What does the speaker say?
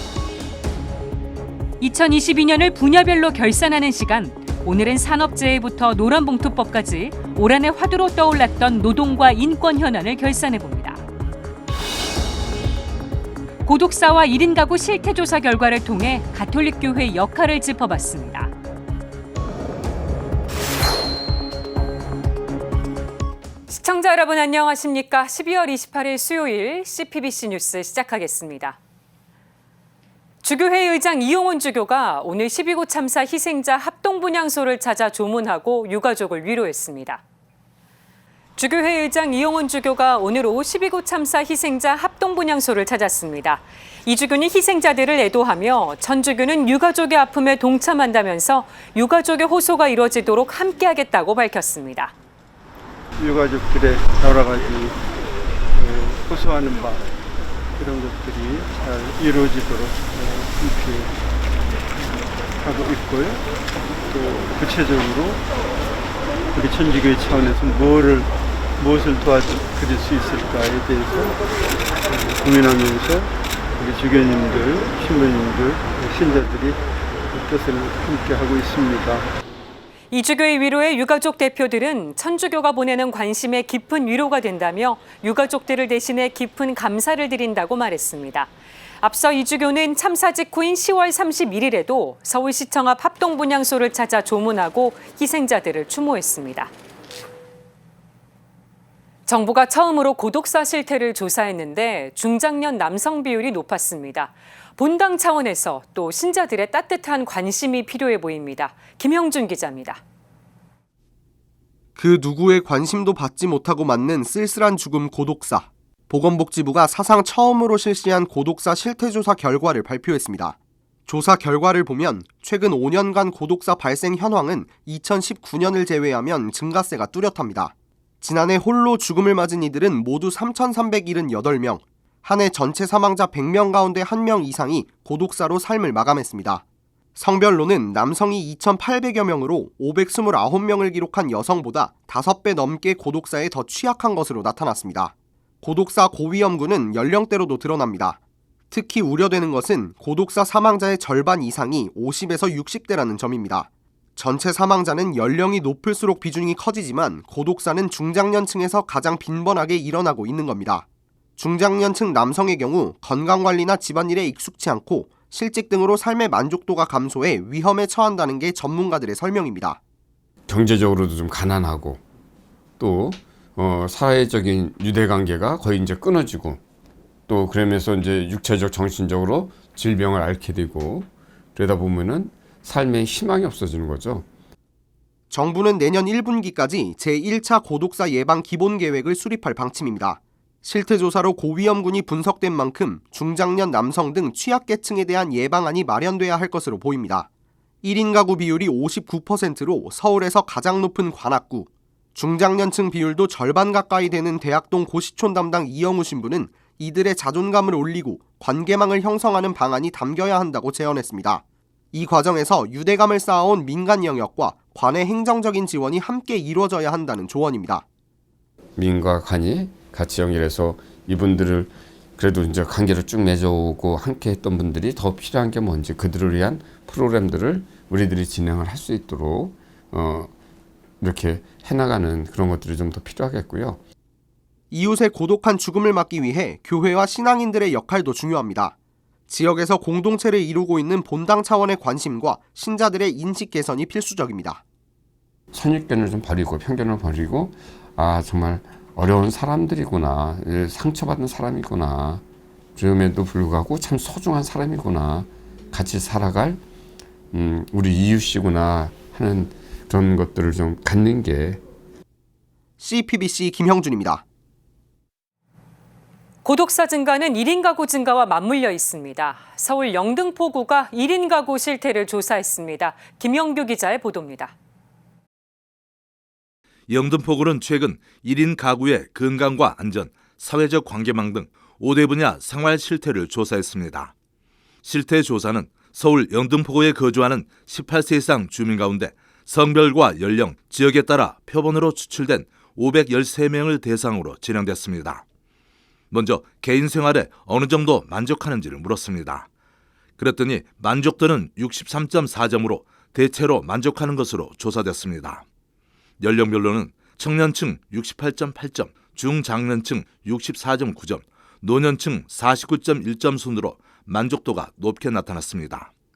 2022년을 분야별로 결산하는 시간. 오늘은 산업재해부터 노란봉투법까지 올 한해 화두로 떠올랐던 노동과 인권 현안을 결산해 봅니다. 고독사와 1인 가구 실태 조사 결과를 통해 가톨릭 교회의 역할을 짚어봤습니다. 시청자 여러분 안녕하십니까? 12월 28일 수요일 CPBC 뉴스 시작하겠습니다. 주교회 의장 이용훈 주교가 오늘 12구 참사 희생자 합동 분향소를 찾아 조문하고 유가족을 위로했습니다. 주교회 의장 이용훈 주교가 오늘 오후 12구 참사 희생자 합동 분향소를 찾았습니다. 이 주교는 희생자들을 애도하며 전 주교는 유가족의 아픔에 동참한다면서 유가족의 호소가 이루어지도록 함께하겠다고 밝혔습니다. 유가족들의 여러 가지 그 호소하는 바 그런 것들이 잘 이루어지도록 어, 함께 하고 있고요. 또 구체적으로 우리 천주교회 차원에서 뭐를 무엇을 도와드릴 수 있을까에 대해서 어, 고민하면서 우리 주교님들, 신부님들, 신자들이 뜻을 함께 하고 있습니다. 이 주교의 위로에 유가족 대표들은 천주교가 보내는 관심에 깊은 위로가 된다며 유가족들을 대신해 깊은 감사를 드린다고 말했습니다. 앞서 이 주교는 참사 직후인 10월 31일에도 서울시청 앞 합동분향소를 찾아 조문하고 희생자들을 추모했습니다. 정부가 처음으로 고독사 실태를 조사했는데 중장년 남성 비율이 높았습니다. 본당 차원에서 또 신자들의 따뜻한 관심이 필요해 보입니다. 김형준 기자입니다. 그 누구의 관심도 받지 못하고 맞는 쓸쓸한 죽음 고독사. 보건복지부가 사상 처음으로 실시한 고독사 실태조사 결과를 발표했습니다. 조사 결과를 보면 최근 5년간 고독사 발생 현황은 2019년을 제외하면 증가세가 뚜렷합니다. 지난해 홀로 죽음을 맞은 이들은 모두 3,378명, 한 해 전체 사망자 100명 가운데 1명 이상이 고독사로 삶을 마감했습니다. 성별로는 남성이 2,800여 명으로 529명을 기록한 여성보다 5배 넘게 고독사에 더 취약한 것으로 나타났습니다. 고독사 고위험군은 연령대로도 드러납니다. 특히 우려되는 것은 고독사 사망자의 절반 이상이 50에서 60대라는 점입니다. 전체 사망자는 연령이 높을수록 비중이 커지지만 고독사는 중장년층에서 가장 빈번하게 일어나고 있는 겁니다. 중장년층 남성의 경우 건강관리나 집안일에 익숙치 않고 실직 등으로 삶의 만족도가 감소해 위험에 처한다는 게 전문가들의 설명입니다. 경제적으로도 좀 가난하고 또 어, 사회적인 유대 관계가 거의 이제 끊어지고 또 그러면서 이제 육체적 정신적으로 질병을 앓게 되고 그러다 보면은 삶에 희망이 없어지는 거죠. 정부는 내년 1분기까지 제1차 고독사 예방 기본 계획을 수립할 방침입니다. 실태조사로 고위험군이 분석된 만큼 중장년 남성 등 취약계층에 대한 예방안이 마련돼야 할 것으로 보입니다. 1인 가구 비율이 59%로 서울에서 가장 높은 관악구, 중장년층 비율도 절반 가까이 되는 대학동 고시촌 담당 이영우 신부는 이들의 자존감을 올리고 관계망을 형성하는 방안이 담겨야 한다고 제언했습니다. 이 과정에서 유대감을 쌓아온 민간 영역과 관의 행정적인 지원이 함께 이루어져야 한다는 조언입니다. 민과 간이 같이 연결해서 이분들을 그래도 이제 관계를 쭉 맺어오고 함께 했던 분들이 더 필요한 게 뭔지 그들을 위한 프로그램들을 우리들이 진행을 할 수 있도록 어 이렇게 해나가는 그런 것들이 좀 더 필요하겠고요. 이웃의 고독한 죽음을 막기 위해 교회와 신앙인들의 역할도 중요합니다. 지역에서 공동체를 이루고 있는 본당 차원의 관심과 신자들의 인식 개선이 필수적입니다. 선입견을 좀 버리고 편견을 버리고 아 정말 어려운 사람들이구나 예, 상처받은 사람이구나 그럼에도 불구하고 참 소중한 사람이구나 같이 살아갈 음, 우리 이웃이구나 하는 그런 것들을 좀 갖는 게 CPBC 김형준입니다. 고독사 증가는 1인 가구 증가와 맞물려 있습니다. 서울 영등포구가 1인 가구 실태를 조사했습니다. 김영규 기자의 보도입니다. 영등포구는 최근 1인 가구의 건강과 안전, 사회적 관계망 등 5대 분야 생활 실태를 조사했습니다. 실태 조사는 서울 영등포구에 거주하는 18세 이상 주민 가운데 성별과 연령, 지역에 따라 표본으로 추출된 513명을 대상으로 진행됐습니다. 먼저 개인 생활에 어느 정도 만족하는지를 물었습니다. 그랬더니 만족도는 63.4점으로 대체로 만족하는 것으로 조사됐습니다. 연령별로는 청년층 68.8점, 중장년층 64.9점, 노년층 49.1점 순으로 만족도가 높게 나타났습니다.